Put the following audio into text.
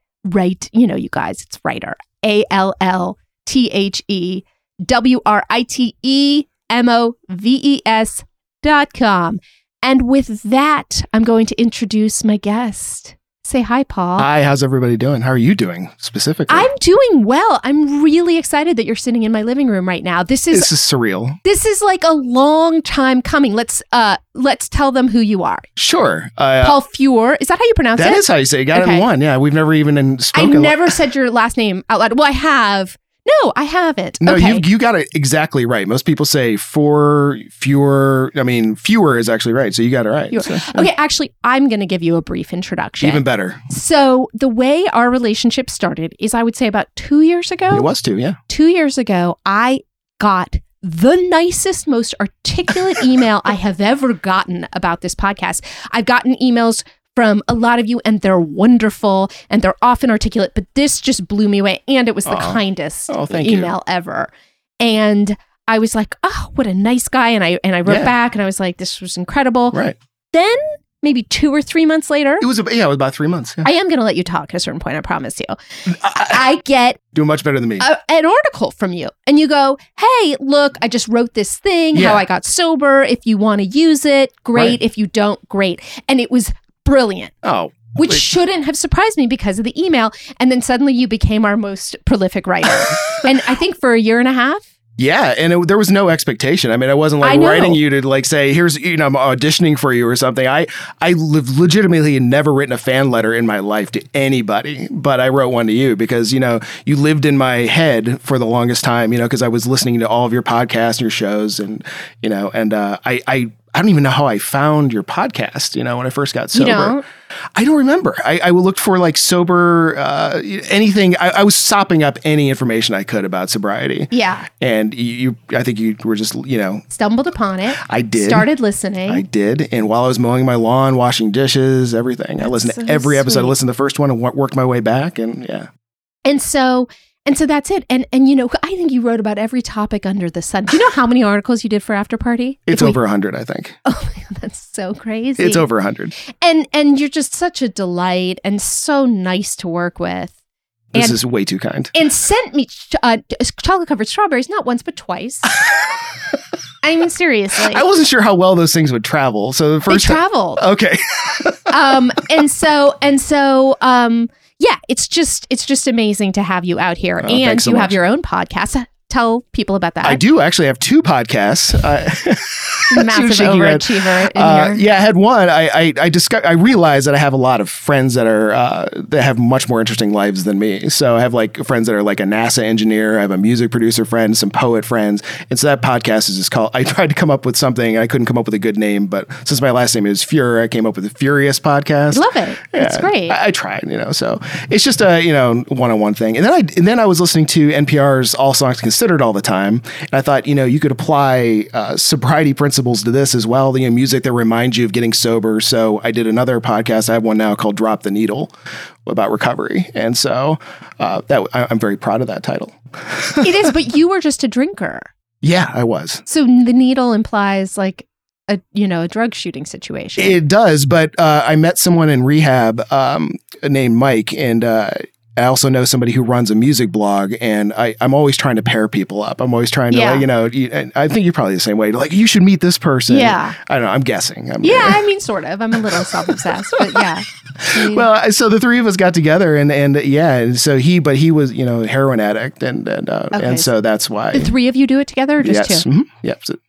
right, you know, you guys, it's writer. A L L T H E W R I T E M O V E S dot com. And with that, I'm going to introduce my guest. Say hi, Paul. Hi, how's everybody doing? How are you doing specifically? I'm doing well. I'm really excited that you're sitting in my living room right now. This is this is surreal. this is like a long time coming. Let's uh let's tell them who you are. Sure. Uh, Paul Feuer. Is that how you pronounce that it? is how you say it. Got it Okay. in one. Yeah, we've never even in, I spoken. never said your last name out loud. Well, I have. No, I haven't. No, okay. you you got it exactly right. Most people say four, fewer. I mean, fewer is actually right. So you got it right. You're- So, yeah, okay, actually, I'm going to give you a brief introduction. Even better. So, the way our relationship started is I would say about two years ago. It was two. Yeah. Two years ago, I got the nicest, most articulate email I have ever gotten about this podcast. I've gotten emails from a lot of you, and they're wonderful and they're often articulate, but this just blew me away. And it was the Aw. kindest Oh, thank you. email ever. And I was like, oh, what a nice guy. And I and I wrote Yeah. back and I was like, this was incredible. Right. Then maybe two or three months later, It was. ab- Yeah. It was about three months. Yeah. I am going to let you talk at a certain point. I promise you. I get Doing much better than me. a, an article from you, and you go, "Hey, look, I just wrote this thing. Yeah. How I got sober. If you want to use it, great. Right. If you don't, great." And it was brilliant. oh. Which Wait. shouldn't have surprised me because of the email. And then suddenly you became our most prolific writer. and I think for a year and a half, Yeah, and it, there was no expectation. I mean, I wasn't I like know. writing you to like say, "Here's you know, I'm auditioning for you" or something. I I live legitimately had never written a fan letter in my life to anybody, but I wrote one to you because you know you lived in my head for the longest time. You know, because I was listening to all of your podcasts, and your shows, and you know, and uh, I I. I don't even know how I found your podcast. You know, when I first got sober, don't? I don't remember. I, I looked for like sober uh, anything. I, I was sopping up any information I could about sobriety yeah, and you, you I think you were just you know stumbled upon it. I did. Started listening. I did, and while I was mowing my lawn, washing dishes, everything, I listened so to every episode. sweet. I listened to the first one and wo- worked my way back, and yeah, And so and so that's it. And and you know, I think you wrote about every topic under the sun. Do you know how many articles you did for After Party? it's If we- over hundred. I think oh my god, that's so crazy. it's over hundred. And and you're just such a delight and so nice to work with. This And- is way too kind. And sent me ch- uh, chocolate covered strawberries not once but twice. I mean, seriously, I wasn't sure how well those things would travel. So the Eh? they first time, Oh. traveled. okay, um and so and so um yeah it's just it's just amazing to have you out here and Oh, thanks so you have much. your own podcast tell people about that? I do actually have two podcasts. Uh, Massive Shaking your head. overachiever in Uh, your yeah, I had one. I I I, disco- I realized that I have a lot of friends that are uh, that have much more interesting lives than me. So I have like friends that are like a NASA engineer. I have a music producer friend, some poet friends, and so that podcast is just called. I tried to come up with something. I couldn't come up with a good name, but since my last name is Fuhrer, I came up with the Furious podcast. Love it. It's great. I, I tried, you know. So it's just a you know one on one thing. And then I and then I was listening to NPR's All Songs Considered all the time, and I thought you know you could apply uh, sobriety principles to this as well. You know, music that reminds you of getting sober. So I did another podcast. I have one now called Drop the Needle about recovery, and so uh, that I, I'm very proud of that title. it is, but you were just a drinker. Yeah, I was. So the needle implies like a you know a drug shooting situation. It does, but uh, I met someone in rehab um, named Mike, and uh, I also know somebody who runs a music blog. And I, I'm always trying to pair people up. I'm always trying to, Yeah. like, you know, you, and I think you're probably the same way. Like, you should meet this person. Yeah. I don't know. I'm guessing. I'm, yeah, I mean, sort of. I'm a little self obsessed, but yeah. I mean, Well, I- so the three of us got together, and and yeah, and so he, but he was, you know, a heroin addict, and and uh, Okay. and so that's why. the three of you do it together, or just yes. two? mhm, Yep. So